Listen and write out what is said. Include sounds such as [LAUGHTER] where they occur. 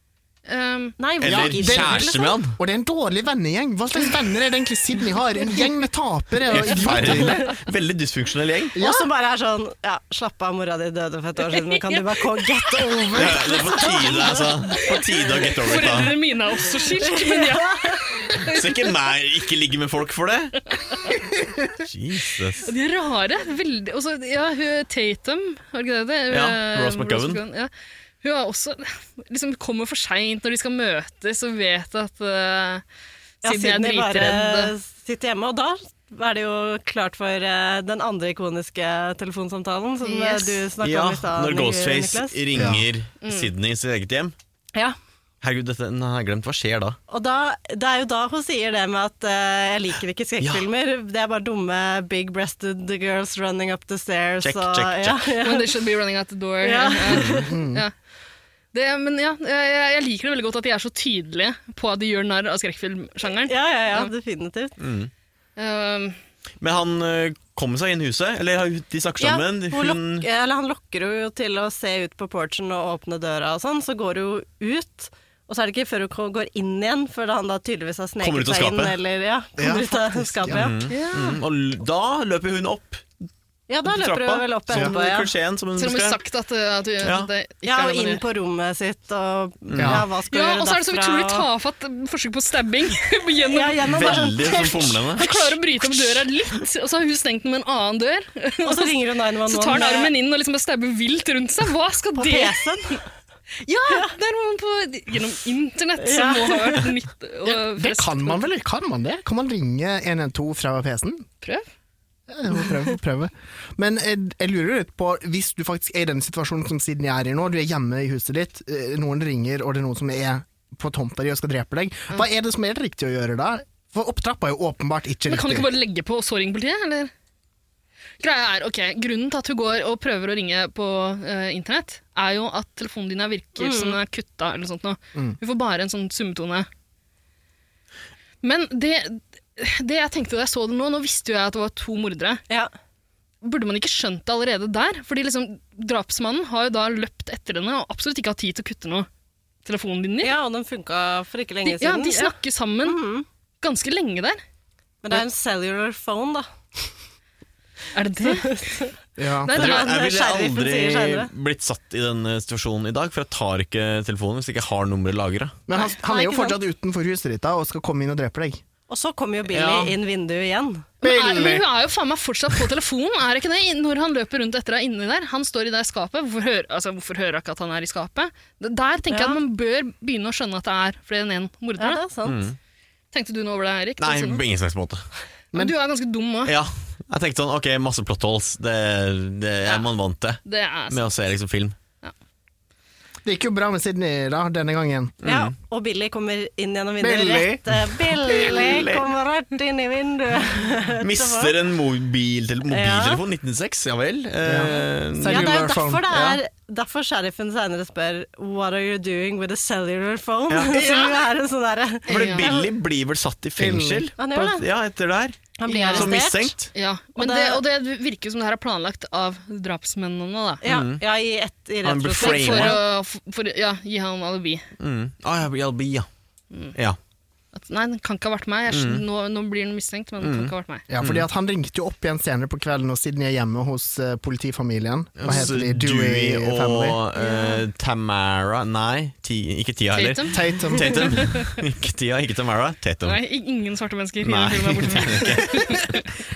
Um, Nei, hvor Eller gidder du, kjæreste med han. Og det er en dårlig vennegjeng. Hva slags venner er det egentlig Sydney har? En gjeng med tapere og idioter. Forferdelig. [LAUGHS] Veldig dysfunksjonell gjeng. Ja. Og som bare er sånn Ja, slapp av, mora di døde for et år siden, men kan du bare gå get over? Det er det er på tide, altså. På tide å get over it. da. foreldrene mine er også [LAUGHS] skilt, [LAUGHS] men ja. Så ikke meg ikke ligge med folk for det. Jesus. De er rare. Veldig. Også, ja, hun Tatum, var det ikke det? det? Ja, Eh, Rose McGowan. ja. Hun er også liksom, kommer for seint når de skal møtes og vet at eh, Ja, Siden jeg er siden jeg bare dritredd. sitter hjemme. Og da er det jo klart for eh, den andre ikoniske telefonsamtalen som eh, Yes. du snakka Ja, om i stad. når Ghostface Niklas. Mm. ringer Sydney i sitt eget hjem Ja. Herregud, dette nei, jeg har glemt. Hva skjer da? Og da, det er jo da hun sier det med at eh, jeg liker ikke skrekkfilmer. Det er bare dumme big-breasted girls running up the stairs. Check, og, check, ja, [LAUGHS] ja. When they should be running out the door. Ja. [LAUGHS] [LAUGHS] Ja. Det, men ja, jeg, jeg liker det veldig godt at de er så tydelige på at de gjør narr av skrekkfilmsjangeren. Ja, ja, ja, definitivt. Um, Men han ø, kom seg inn i huset, eller de snakker Ja, sammen. hun hun, lok- eller han lokker henne jo til å se ut på porchen og åpne døra og sånn, så går hun jo ut. Og så er det ikke før hun går inn igjen, før han da tydeligvis har Kommer ut av sneket seg inn. skapet. Eller, ja, Ja, kommer ut av faktisk, skapet, ja. ja. ja. mm, og l- da løper hun opp Ja, da løper du vel opp som etterpå, ja. klisjeen Mm. som hun Selv om hun har husker. sagt at, uh, at, du, Ja. at det ikke Ja, er og noe inn man gjør. på rommet sitt, og ja, Ja. hva Ja, skal og du gjøre så er det så derfra, utrolig og- tafatt forsøk på stabbing. [LAUGHS] gjennom Ja, gjennom bare sånn- Veldig sånn fomlende. Han klarer å bryte opp døra litt, og så har hun stengt den med en annen dør. Og så ringer du 911 [LAUGHS] Så tar han med- armen inn og liksom bare stabber vilt rundt seg. Hva skal på det PC-en. Ja, der må man på Gjennom internett, som Ja. må ha vært nytt. Og Det kan man vel? Kan man det? Kan man ringe 112 fra PC-en? Prøv. Jeg må prøve, prøve. Men jeg, jeg lurer jo litt på, hvis du faktisk er i den situasjonen som Sydney er i nå, du er hjemme i huset ditt, eh, noen ringer, og det er noen som er på tomta di og skal drepe deg, hva er det som er det riktige å gjøre da? For opptrappa er jo åpenbart ikke Men kan du riktig. ikke bare legge på og så ringe politiet, eller? Greia er, ok, Grunnen til at hun går og prøver å ringe på eh, internett, er jo at telefonen din er Mm. virker som den er kutta eller noe sånt. Nå. Hun får bare en sånn summetone. Men det, det jeg tenkte da jeg så det nå, nå visste jo jeg at det var to mordere. Ja. Burde man ikke skjønt det allerede der? Fordi liksom, drapsmannen har jo da løpt etter henne og absolutt ikke hatt tid til å kutte noe telefonlinjer. ja, og den funka for ikke De, lenge ja, siden. de snakker sammen Mhm. ganske lenge der. Men det er en cellular phone, da. Er det det? Ja. Nei, det Jeg, var, tror jeg, jeg ville Sheriffen sier aldri senere. blitt satt i den eh, situasjonen i dag, for jeg tar ikke telefonen hvis jeg ikke har nummeret lagra. Men han, han Nei, er jo ikke sant. fortsatt utenfor huset ditt da, og skal komme inn og drepe deg. Og så kommer jo Billy Ja. inn vinduet igjen. men, er, men Billig! hun er jo faen meg fortsatt på telefonen, er det ikke det? Når han løper rundt etter deg inni der. Han står i det skapet. Hvorfor hører, altså, hvorfor hører jeg ikke at han er i skapet? D- Der tenker Ja. jeg at man bør begynne å skjønne at det er flere enn én Ja, det mordere. er sant. Mm. Tenkte du noe over det, Erik? Nei, Sånn. på ingen slags måte. Men du er ganske dum òg. Ja, jeg tenkte sånn, ok, masse plot holes. Det, det er Ja. man vant til Det er med å se liksom film. Det gikk jo bra med Sydney da, denne gangen. Ja, Mm. og Billy kommer inn gjennom vinduet Billy. rett. eh, Billy Billy. kommer rett inn [LAUGHS] i vinduet. Mister en mobiltelefon, mobiltelefon 1906, ja vel. Eh, Selv- Ja, det er Cellular jo phone. derfor det er Derfor sheriffen senere spør What are you doing with a cellular phone? [LAUGHS] Ja. Som jo er en sånn derre for Ja. Billy blir vel satt i fengsel Han gjør på- det. ja, etter det her, Han blir Ja. som arrestert. mistenkt. Ja, Og men det- det, og det virker jo som det her er planlagt av drapsmennene, da. Ja, ja, i, et, i Mm. Han blir retrospekt. For Frame. å for- for, ja, gi han alibi. Mm. Ah, ja, ja, ja. ja. At, nei, den kan ikke ha vært meg. Jeg, skjønner- nå, nå blir den mistenkt, men den kan ikke ha vært meg. Ja, Mm. fordi at han ringte jo opp igjen senere på kvelden, og Sydney er hjemme hos eh, politifamilien. Hva heter Så de? Dewey Dewey Family. og eh, Tamara Nei, ti, ikke Tia heller. Tatum? Tatum. Tatum. ikke Tia, ikke Tamara. Tatum. Nei, i- ingen svarte mennesker. i Nei. den [LAUGHS] filmen er borte.